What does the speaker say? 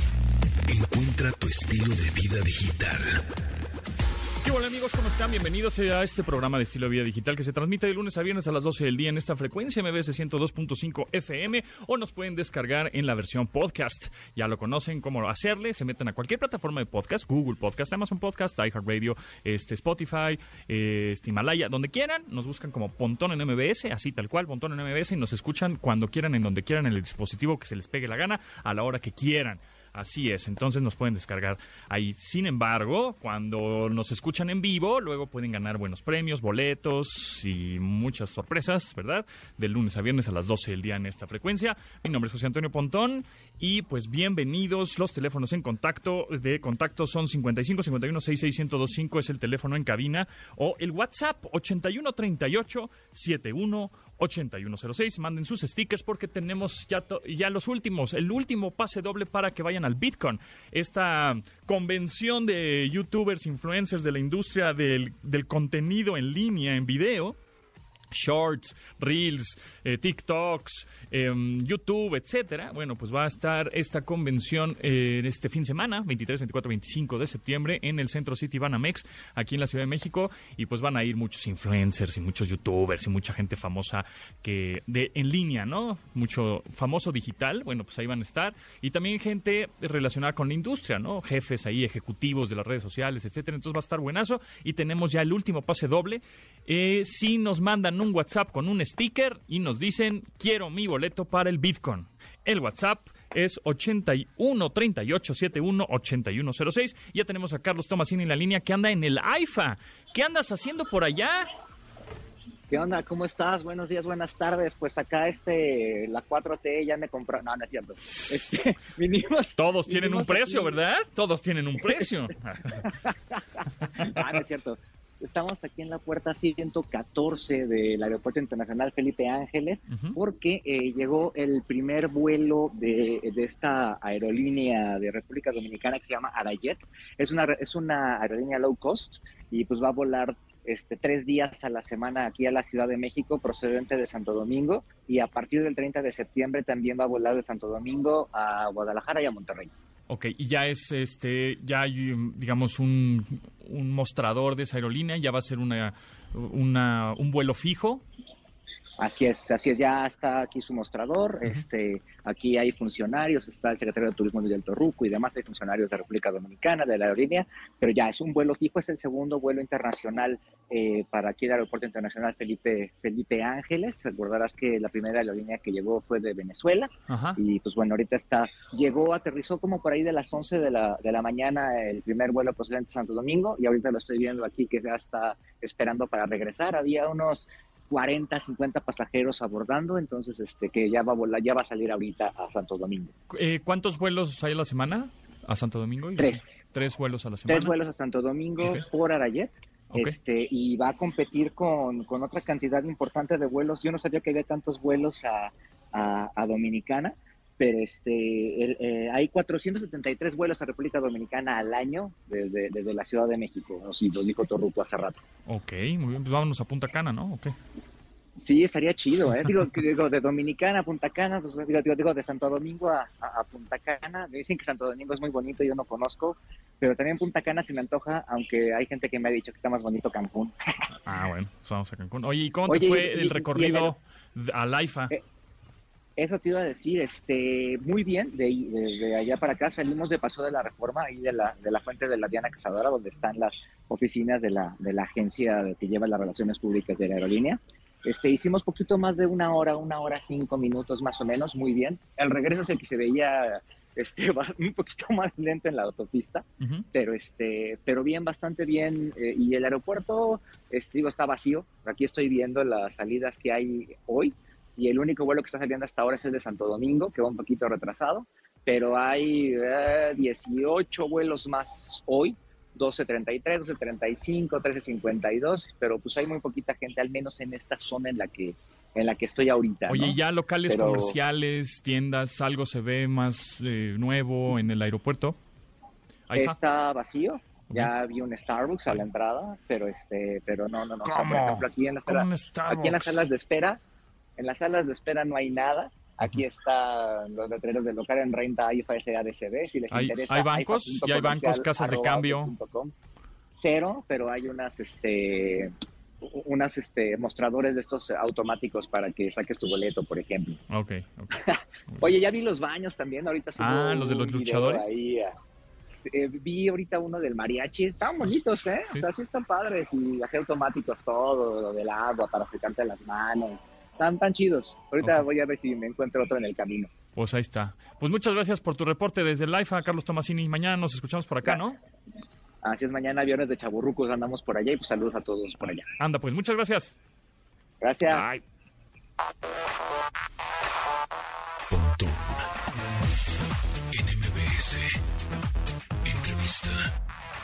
Encuentra tu estilo de vida digital. Hola amigos? ¿Cómo están? Bienvenidos a este programa de estilo de vida digital que se transmite de lunes a viernes a las 12 del día en esta frecuencia MBS 102.5 FM o nos pueden descargar en la versión podcast. Ya lo conocen cómo hacerle, se meten a cualquier plataforma de podcast, Google Podcast, Amazon Podcast, iHeartRadio, este, Spotify, este, Himalaya, donde quieran, nos buscan como Pontón en MBS, así tal cual, Pontón en MBS y nos escuchan cuando quieran, en donde quieran, en el dispositivo que se les pegue la gana, a la hora que quieran. Así es, entonces nos pueden descargar ahí. Sin embargo, cuando nos escuchan en vivo, luego pueden ganar buenos premios, boletos y muchas sorpresas, ¿verdad? De lunes a viernes a las 12 del día en esta frecuencia. Mi nombre es José Antonio Pontón y pues bienvenidos. Los teléfonos en contacto de contacto son 55 51 66 1025 es el teléfono en cabina o el WhatsApp 81 38 71 8106. Manden sus stickers porque tenemos ya, ya los últimos, el último pase doble para que vayan al Bitcoin. Esta convención de youtubers, influencers de la industria del, del contenido en línea, en video shorts, reels, eh, TikToks, em, YouTube, etcétera. Bueno, pues va a estar esta convención eh, este fin de semana, 23, 24, 25 de septiembre, en el Centro City Banamex, aquí en la Ciudad de México, y pues van a ir muchos influencers y muchos youtubers y mucha gente famosa que de en línea, ¿no? Mucho famoso digital, bueno, pues ahí van a estar, y también gente relacionada con la industria, ¿no? Jefes ahí, ejecutivos de las redes sociales, etcétera. Entonces va a estar buenazo, y tenemos ya el último pase doble. Eh, si nos mandan un WhatsApp con un sticker y nos dicen, quiero mi boleto para el Bitcoin. El WhatsApp es 81 38 71 8106. Ya tenemos a Carlos Tomasini en la línea que anda en el AIFA. ¿Qué andas haciendo por allá? ¿Qué onda? ¿Cómo estás? Buenos días, buenas tardes. Pues acá este la 4T ya me compró. No, no es cierto. Este, vinimos, Todos tienen un precio, ¿verdad? Todos tienen un precio. ah, no es cierto. Estamos aquí en la puerta 114 del Aeropuerto Internacional Felipe Ángeles porque eh, llegó el primer vuelo de, esta aerolínea de República Dominicana que se llama Arayet. Es una, es una aerolínea low cost y pues va a volar este, tres días a la semana aquí a la Ciudad de México procedente de Santo Domingo y a partir del 30 de septiembre también va a volar de Santo Domingo a Guadalajara y a Monterrey. Ok, y ya es, este, ya hay, digamos, un, un mostrador de esa aerolínea, ya va a ser una, una, un vuelo fijo. Así es, así es, ya está aquí su mostrador, este, aquí hay funcionarios, está el secretario de Turismo Miguel Torruco y demás, hay funcionarios de la República Dominicana, de la aerolínea, pero ya es un vuelo fijo, es el segundo vuelo internacional eh, para aquí el Aeropuerto Internacional Felipe, Felipe Ángeles, recordarás que la primera aerolínea que llegó fue de Venezuela, y pues bueno, ahorita está, llegó, aterrizó como por ahí de las 11 de la, de la mañana el primer vuelo procedente de Santo Domingo, y ahorita lo estoy viendo aquí que ya está esperando para regresar, había unos 40, 50 pasajeros abordando, entonces este que ya va a volar, ya va a salir ahorita a Santo Domingo. Eh, ¿Cuántos vuelos hay a la semana a Santo Domingo? Tres. Tres vuelos a la semana. Tres vuelos a Santo Domingo por Arayet. Este, y va a competir con, con, otra cantidad importante de vuelos. Yo no sabía que había tantos vuelos a, a Dominicana pero este, eh, hay 473 vuelos a República Dominicana al año desde, desde la Ciudad de México, o si los dijo Torruco hace rato. Ok, muy bien, pues vámonos a Punta Cana, ¿no? Okay. Sí, estaría chido, ¿eh? Digo, digo de Dominicana a Punta Cana, pues digo, digo, de Santo Domingo a, a, Punta Cana. Me dicen que Santo Domingo es muy bonito, yo no conozco, pero también Punta Cana se me antoja, aunque hay gente que me ha dicho que está más bonito Cancún. Ah, bueno, pues vamos a Cancún. Oye, ¿y cómo te fue el recorrido al AIFA? Eh, eso te iba a decir, este, muy bien, de, allá para acá salimos de Paso de la Reforma, ahí de la, de la fuente de la Diana Cazadora, donde están las oficinas de la, de la agencia que lleva las relaciones públicas de la aerolínea. Este, hicimos poquito más de una hora, una hora cinco minutos más o menos, muy bien. El regreso es el que se veía este, un poquito más lento en la autopista, pero este, pero bien, bastante bien. Eh, y el aeropuerto, este, digo, está vacío. Aquí estoy viendo las salidas que hay hoy y el único vuelo que está saliendo hasta ahora es el de Santo Domingo, que va un poquito retrasado, pero hay 18 eh, vuelos más hoy, 12.33, 12.35, 13.52, pero pues hay muy poquita gente, al menos en esta zona en la que en la que estoy ahorita. Oye, ya locales comerciales, tiendas, algo se ve más eh, nuevo en el aeropuerto. Está vacío. Ya vi un Starbucks a la entrada, pero este, pero no, no, no. ¿Cómo? aquí en, aquí en las salas de espera en las salas de espera no hay nada. Aquí están los letreros del local en renta IFA SADCB. Si les ¿Hay, interesa, hay bancos? ¿Y hay bancos, casas de cambio? Cero, pero hay unas, este, unas este, mostradores de estos automáticos para que saques tu boleto, por ejemplo. Ok. Oye, ya vi los baños también. Ahorita Ah, los de los luchadores. Ahí, ah, eh, vi ahorita uno del mariachi, estaban bonitos, ¿eh? O sea, sí están padres y así automáticos todo, lo del agua para secarte las manos. Están tan chidos. Ahorita voy a ver si me encuentro otro en el camino. Pues ahí está. Pues muchas gracias por tu reporte desde el a Carlos Tomasini. Mañana nos escuchamos por acá, ¿no? Así es, mañana viernes de Chaburrucos andamos por allá y pues saludos a todos por allá. Anda, pues muchas gracias. Gracias. Bye.